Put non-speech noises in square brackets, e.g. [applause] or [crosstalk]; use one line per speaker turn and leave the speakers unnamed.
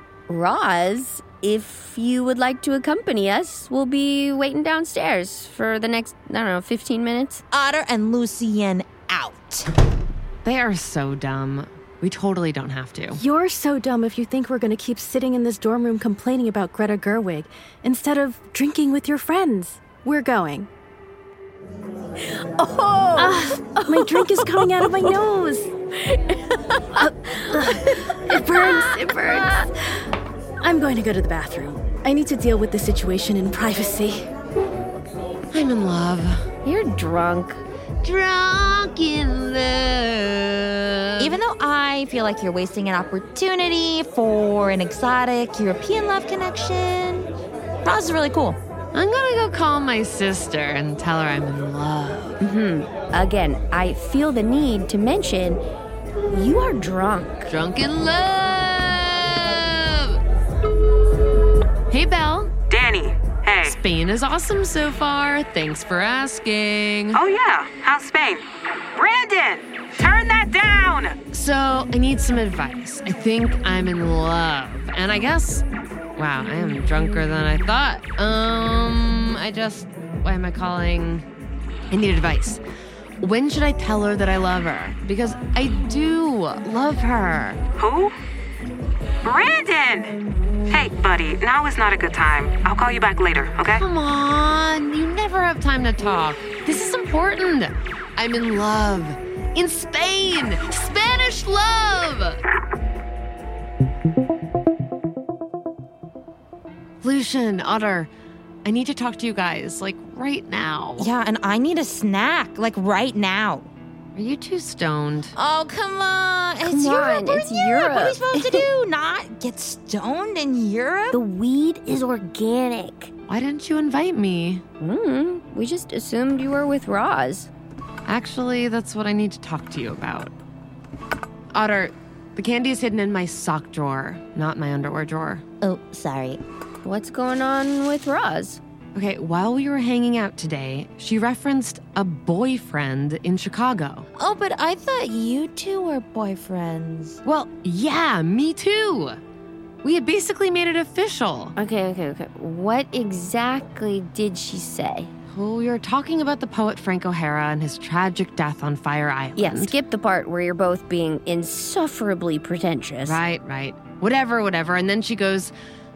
Roz, if you would like to accompany us, we'll be waiting downstairs for the next, I don't know, 15 minutes.
Otter and Lucien out.
They are so dumb. We totally don't have to.
You're so dumb if you think we're going to keep sitting in this dorm room complaining about Greta Gerwig instead of drinking with your friends. We're going. Oh! my drink is coming out of my nose. it burns. It burns. I'm going to go to the bathroom. I need to deal with the situation in privacy.
I'm in love.
You're drunk.
Drunk in love.
Even though I feel like you're wasting an opportunity for an exotic European love connection, Roz is really cool.
I'm gonna go call my sister and tell her I'm in love.
Again, I feel the need to mention you are drunk.
Drunk in love. Hey, Belle.
Danny, hey.
Spain is awesome so far. Thanks for asking.
Oh, yeah. How's Spain? Brandon, turn that down.
So, I need some advice. I think I'm in love. And I guess, wow, I am drunker than I thought. Um, I just, why am I calling? I need advice. When should I tell her that I love her? Because I do love her.
Who? Brandon! Hey, buddy, now is not a good time. I'll call you back later, okay?
Come on, you never have time to talk. This is important. I'm in love. In Spain! Spanish love! Lucian, Otter, I need to talk to you guys, like right now.
Yeah, and I need a snack, like right now.
Are you too stoned?
Oh, come on. it's
Come
Europe.
on,
We're
it's
in Europe. What are we
Europe.
supposed to [laughs] do? Not get stoned in Europe?
The weed is organic.
Why didn't you invite me?
Mm, we just assumed you were with Roz.
Actually, that's what I need to talk to you about. Otter, the candy is hidden in my sock drawer, not my underwear drawer.
Oh, sorry.
What's going on with Roz?
Okay, while we were hanging out today, she referenced a boyfriend in Chicago.
Oh, but I thought you two were boyfriends.
Well, yeah, me too. We had basically made it official.
Okay, okay, okay. What exactly did she say?
Oh, we were talking about the poet Frank O'Hara and his tragic death on Fire Island.
Yeah, skip the part where you're both being insufferably pretentious.
Right, right. Whatever, whatever. And then she goes,